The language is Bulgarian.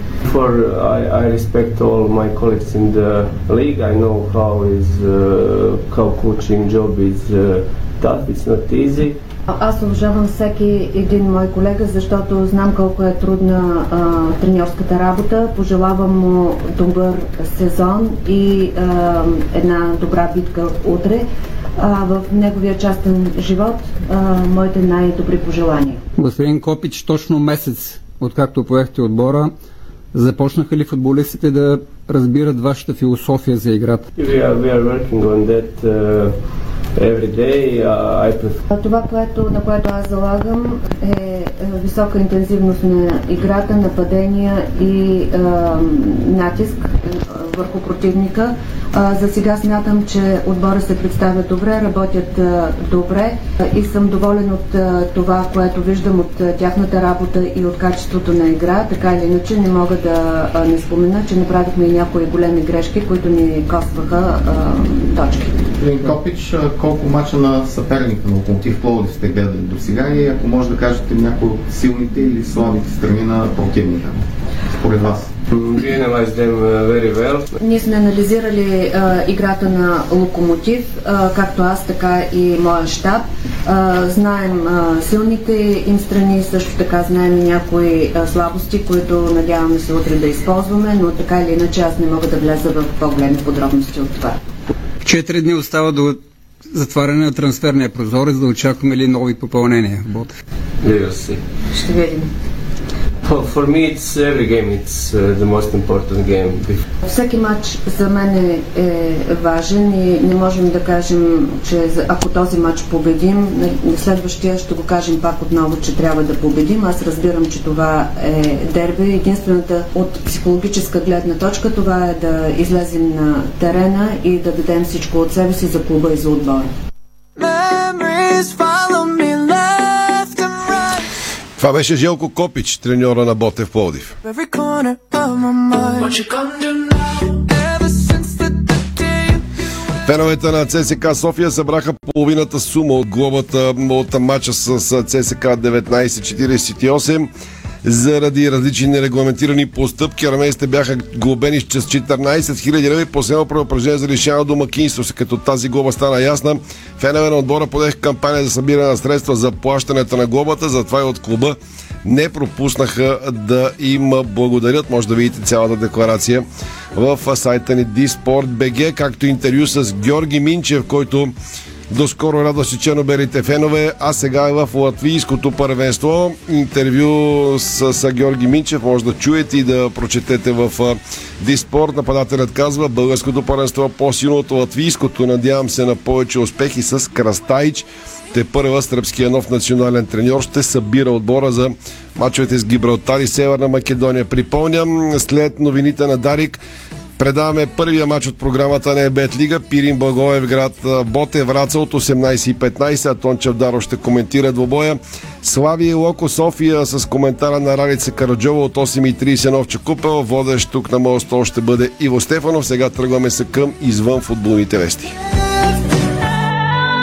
For I, I respect all my colleagues in the league. I know how is uh, how coaching job is uh, tough. It's not easy. Аз уважавам всеки един мой колега, защото знам колко е трудна а, треньорската работа. Пожелавам му добър сезон и а, една добра битка утре. А, в неговия частен живот а, моите най-добри пожелания. Господин Копич, точно месец, откакто поехте отбора, започнаха ли футболистите да разбират вашата философия за играта? Uh, day. Uh, Това, което, на което аз залагам е, е висока интензивност на играта, нападения и а, натиск върху противника. За сега смятам, че отбора се представя добре, работят добре и съм доволен от това, което виждам от тяхната работа и от качеството на игра. Така или иначе не мога да не спомена, че направихме и някои големи грешки, които ни костваха точки. Господин Копич, колко мача на съперника на Локомотив Пловдив сте гледали до сега и ако може да кажете някои от силните или слабите страни на противника, според вас? Ние сме анализирали а, играта на Локомотив, а, както аз, така и моя щаб. А, знаем а, силните им страни, също така знаем и някои а, слабости, които надяваме се утре да използваме, но така или иначе аз не мога да вляза в по-големи подробности от това. Четири дни остава до затваряне на трансферния прозорец, да очакваме ли нови попълнения в Ботев? Ще видим. For, for me, it's every game. It's uh, the most important game. Всеки матч за мен е, е важен и не можем да кажем, че ако този матч победим, на- на следващия ще го кажем пак отново, че трябва да победим. Аз разбирам, че това е дерби. Единствената от психологическа гледна точка това е да излезем на терена и да дадем всичко от себе си за клуба и за отбора. Memories follow Това беше Желко Копич, треньора на Ботев Пловдив. Феновете на ЦСК София събраха половината сума от глобата от матча с ЦСК 1948. Заради различни нерегламентирани постъпки, армейците бяха глобени с 14 000 лева и последно преупреждение за лишаване домакинство. Като тази глоба стана ясна, фенове на отбора подех кампания за събиране на средства за плащането на глобата, затова и от клуба не пропуснаха да им благодарят. Може да видите цялата декларация в сайта ни Disport.bg, както интервю с Георги Минчев, който доскоро радваше чернобелите фенове, а сега е в латвийското първенство. Интервю с, с Георги Минчев може да чуете и да прочетете в Диспорт. Нападателят казва, българското първенство е по-силно от латвийското. Надявам се на повече успехи с Крастайч. Те първа сръбския нов национален треньор ще събира отбора за мачовете с Гибралтар и Северна Македония. Припомням, след новините на Дарик, Предаваме първия матч от програмата на Ебет Лига. Пирин Благоев град Боте Враца от 18.15. Атон Чавдаро ще коментира двобоя. Слави и Локо София с коментара на Ралица Караджова от 8.30 Новча Купел. Водещ тук на моста ще бъде Иво Стефанов. Сега тръгваме се към извън футболните вести.